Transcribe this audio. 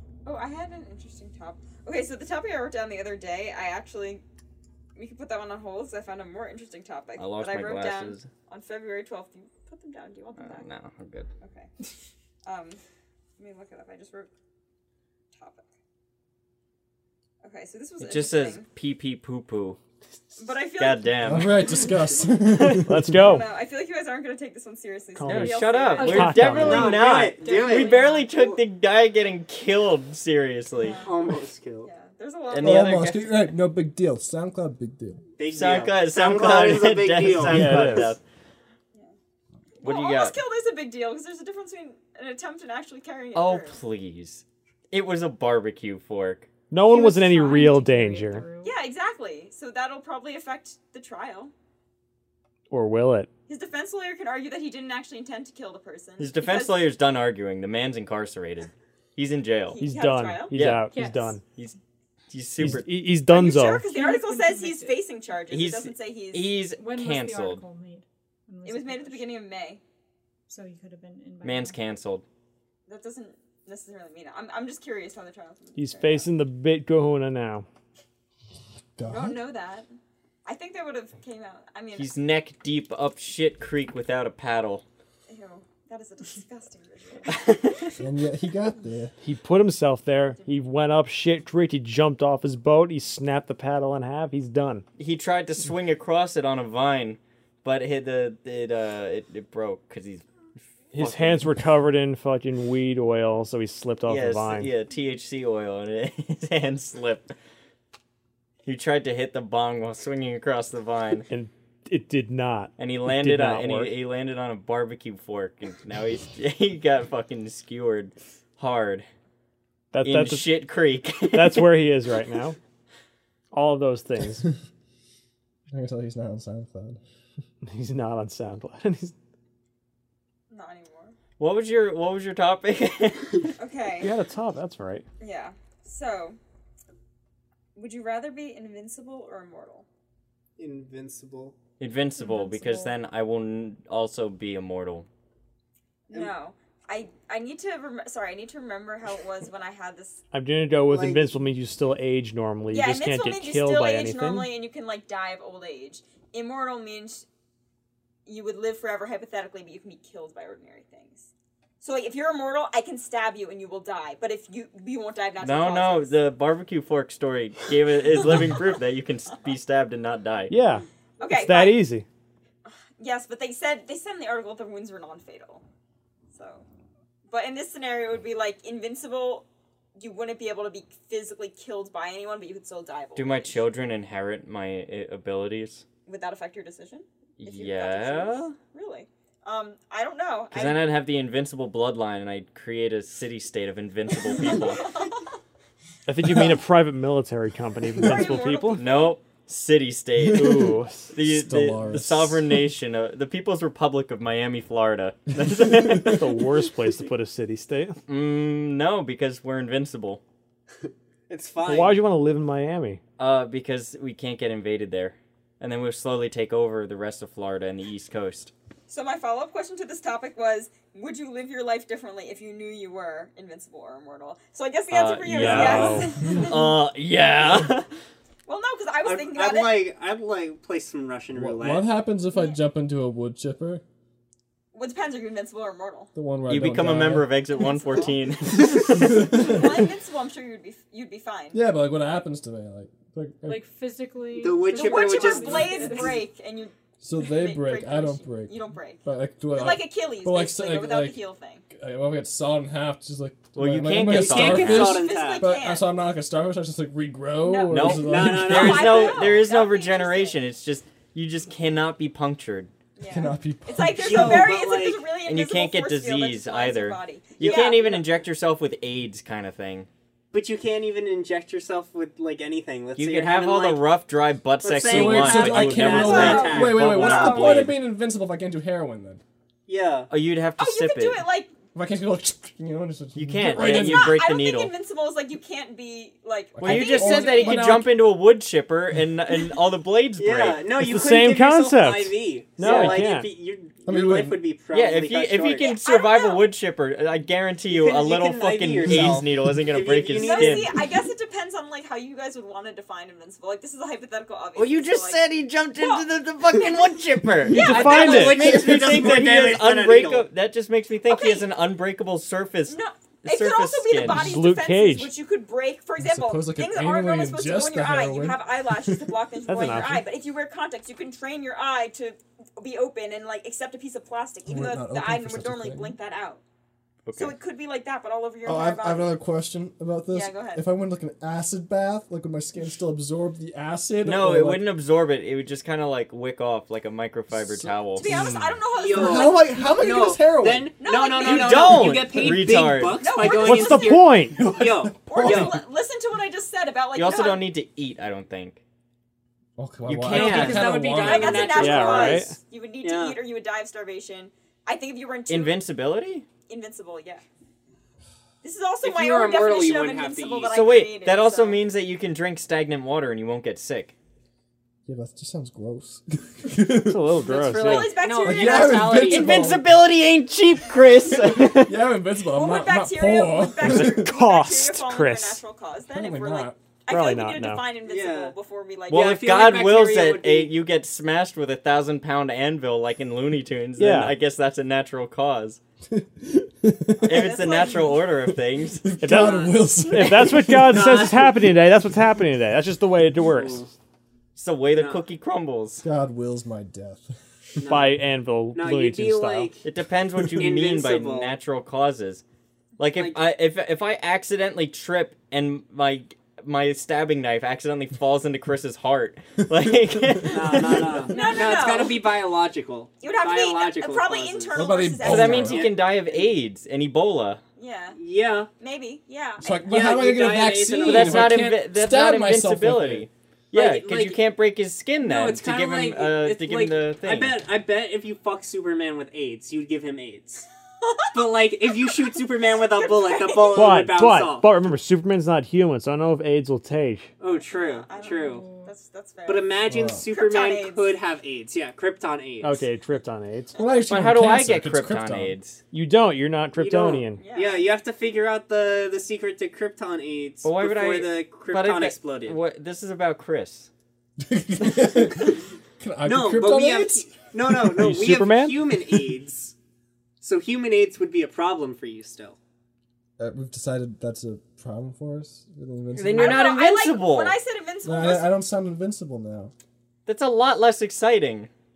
Oh, I had an interesting top. Okay, so the topic I wrote down the other day, I actually we can put that one on hold because I found a more interesting topic I lost that my I wrote glasses. down on February twelfth. You put them down. Do you want them Uh, back? no, I'm good. Okay. um, let me look it up. I just wrote topic. Okay, so this was It just says interesting, pee pee poo poo. but I feel like, All Goddamn. right, discuss. Let's go. no, I feel like you guys aren't gonna take this one seriously. so Call No, maybe me. I'll shut save up. it. Okay. We're Talk definitely about it. No, not. do it, do We it. barely took the guy getting killed seriously. Almost killed. Yeah, there's a lot. And of the other Almost. guy- Right, no big deal. SoundCloud, big deal. Big deal. SoundCloud, SoundCloud is a big death, deal. SoundCloud Yeah, it is. death. What do well, you got? Almost killed is a big deal because there's a difference between an attempt and actually carrying it. Oh through. please! It was a barbecue fork. No one He was in any trying to real carry it danger, through. Yeah, exactly. So that'll probably affect the trial. or will it? His defense lawyer could argue that he didn't actually intend to kill the person. His defense because lawyer's done arguing. The man's incarcerated. He's in jail. He- He's had a done. trial? He's Yeah. out. He's Yes. done. He's he's He's, super. he- Are he's you donezo. sure? Because the He's article been says he's convicted. facing charges. He's- it doesn't say he's. He's When was the canceled. article made? When it was made at the published? beginning of May. So he could have been in. by Man's now. canceled. That doesn't necessarily mean it. I'm, I'm just curious how the trial's going to He's facing the bit Kahuna now. I don't God. know that. I think they would have came out. I mean, He's neck deep up shit creek without a paddle. ew, that is a disgusting visual. And yet he got there. He put himself there. He went up shit creek. He jumped off his boat. He snapped the paddle in half. He's done. He tried to swing across it on a vine, but it uh, it uh it, it broke because he's His Fucking- hands were covered in fucking weed oil, so he slipped off the yes vine. yeah THC oil and it, his hand slipped. He tried to hit the bong while swinging across the vine. And it did not. and he landed did on not and work. he, he landed on a barbecue fork and now he's he got fucking skewered hard That, in that's, shit creek. that's where he is right now. All of those things. I can tell he's not on SoundCloud. He's not on SoundCloud. He's- Not anymore. what was your what was your topic? Okay. you had a top. That's right. Yeah. So, would you rather be invincible or immortal? Invincible. Invincible because Invincible. then I will n- also be immortal. No. I I need to rem- sorry, I need to remember how it was when I had this. I'm gonna go with Like- invincible means you still age normally. yeah, you just can't invincible get means you killed still by age anything. normally and you can like die of old age. Immortal means you would live forever hypothetically, but you can be killed by ordinary things. So like if you're immortal, I can stab you and you will die, but if you you won't die of natural No, no, causes. the barbecue fork story gave it is living proof that you can s- be stabbed and not die. Yeah, Okay, it's that e-, fine. easy. Yes, but they said they said in the article that the wounds were non-fatal. So, but in this scenario, it would be like invincible. You wouldn't be able to be physically killed by anyone, but you could still die. of Do old my age. children inherit my uh, abilities? Would that affect your decision? If you got to Yeah. choose? Really? Um, I don't know. Because then I, I'd have the invincible bloodline and I'd create a city state of invincible people. I think you mean a private military company of invincible immortal people. nope, city state. Ooh, the, the, the Stellaris. sovereign nation, uh, the People's Republic of Miami, Florida. that's the worst place to put a city state. Mm, no, because we're invincible. It's fine. But why would you want to live in Miami? Uh, because we can't get invaded there, and then we'll slowly take over the rest of Florida and the East Coast. so my follow-up question to this topic was: Would you live your life differently if you knew you were invincible or immortal? So I guess the answer Uh, for you yeah. is yes. Uh, yeah. well, no, because I was I'd, thinking I'd about it. like I'd like play some Russian What, roulette. what happens if I jump into a wood chipper? What depends? Are you invincible or immortal? The one where I you don't become a die? member of Exit 114. well, invincible. I'm sure you'd be you'd be fine. Yeah, but like what happens to me? Like, like, Like physically. The wood physically- chipper Wood would chipper just- blades break, and you so they make- break. I those. don't break. You don't break. But like, do I? You're like Achilles, But like- basically, like- but without like- the heel thing. I, well, I get sawed in half. Just like, Well, am I- you am I can't like get a sawed in half. Can't get starfish? sawed in Physically half. But uh, can't. so I'm not like a starfish. I just like regrow. No. or no, is it no, like- no, no. there is no, I don't know. there is no That'd be regeneration. interesting. It's just you just cannot be punctured. Yeah. Cannot be. It's like there's Yo, a very, but it's like, there's a like- really and you can't invisible get force field that disease surrounds your either. body. You Yeah. can't even inject yourself with AIDS, kind of thing. But you can't even inject yourself with like anything. Let's You say could you're have having, all like, the rough, dry butt Let's sex say you we're want, just- but you I would never can't roll really stab attack. out. Wait, wait, your wait. butt What's with the a point of blade. being invincible if I can't do heroin then? yeah. Oh, you'd have to Oh, you sip could do it. it like If I can't go like, you know, just, You can't, Right yeah, in- It's you not- break I the don't needle. think invincible is like you can't be like. Well, I you think just it's said that he only- could jump into a wood chipper and and all the blades break. Yeah, no, It's you the couldn't same give yourself an concept. IV. No, so, you like, can't. If you, your, I mean, your it would- life would be probably Yeah, if you cut if you short. can don't survive a know. wood chipper, I guarantee you, You a can- you little can IV fucking yourself. bees needle isn't gonna If you- break you his need- No, skin. see, I guess it depends on like how you guys would want to define invincible. Like this is a hypothetical, obviously. Well, you so, just like- said he jumped into the, the fucking wood chipper. You I think defined it. That makes me It does think more that he damage has than a needle. unbreakable. That just makes me think he Okay. has an unbreakable surface. No, it could surface also be skin. the body's Just Luke defenses, Cage. which you could break. For example, suppose I could things that aren't anally really supposed to go in ingest your the eye. You heroin. have eyelashes to block things from That's going an in your option. eye. But if you wear contacts, you can train your eye to be open and like accept a piece of plastic, even We're though not the open eye for would such a normally thing. blink that out. Okay. So it could be like that, but all over your Oh, entire I have, I have body. another question about this. Yeah, go ahead. If I went like an acid bath, like would my skin still absorb the acid? No, or, it like- wouldn't absorb it. It would just kind of like wick off like a microfiber So- towel. Mm. To be honest, I don't know how this Yo. works. How am I? How am I gonna No, get this heroin? then No, no, no, like, no, you no, no. don't, You get paid retard. big bucks No, by we're going. What's the Listen here. point? in- Yo, Or just yo, li- listen to what I just said about like you also God. don't need to eat. I don't think. Okay, well, You I can't. kinda Because that would be wanna- dying Like, that's a Yeah, natural yeah, cause. right? You would need Yeah. to eat or you would die of starvation. I think if you were in two Invincibility. invincible, yeah. This is also If my you were own immortal, definition you of wouldn't have to invincible eat. that So I wait, created, that also so. means that you can drink stagnant water and you won't get sick. Yeah, that just sounds gross. It's a little gross. that's for yeah. Well, it's like bacteria. no, like, Yeah, mentality. invincible. Invincibility ain't cheap, Chris. yeah, I'm invincible. Well, I'm would not, I'm not bacteria, poor. would bacteria, would bacteria Cost, fall under a Chris. natural cause, then if Apparently we're like, not. I feel Probably like we not, need to no. define invincible Yeah. before we like. well, Yeah, I if feel like God wills bacteria it, would be- a, you get smashed with a thousand pound anvil like in Looney Tunes, then Yeah. I guess that's a natural cause. if it's the that's like- natural order of things. If, God that- Wilson. if that's what God says is happening today, that's what's happening today. That's just the way it works. It's the way the No. cookie crumbles. God wills my death. By Anvil, No, Looney you'd be Tunes style. like. It depends what you mean by Invincible. natural causes. Like if Like- I if if I accidentally trip and my my stabbing knife accidentally falls into Chris's heart, like No, no, no. No, no, It's no. gotta be biological. It would have to be biological uh, probably causes. internal What about versus Ebola? so external. oh that means he Yeah. can die of AIDS and Ebola. Yeah, Yeah. maybe. Yeah. It's like, Yeah, but how am I you gonna get a die of AIDS vaccine? and all But Yeah, that's if I not can't invi- that's stab not myself with invincibility. it? Yeah, Like- because you like- can't break his skin then no, it's to kind of give like him uh, it's to give him like, the thing. I bet I bet if you fuck Superman with AIDS, you'd give him AIDS. but like if you shoot Superman with a bullet, the bullet But would bounce but off. but remember, Superman's not human, so I don't know if AIDS will take. oh, true, I don't true. know. That's that's fair. But imagine Wow. Superman Krypton AIDS. could have AIDS. Yeah, Krypton AIDS. Okay, Krypton AIDS. Well, I actually but how do I cancer, get it's Krypton, AIDS? You don't. You're not You don't. Kryptonian. Yeah. you have to figure out the the secret to Krypton AIDS But why would before I- the But I Krypton bet- exploded. What this is about, Chris. Can I no, get but Krypton we have AIDS? no, no, no. Are we you Superman? have human AIDS. So human AIDS would be a problem for you still. Uh, we've decided that's a problem for us. with invincible. Then you're I not don't know, I like- invincible. when I said invincible, No, most- I, I don't sound invincible now. That's a lot less exciting.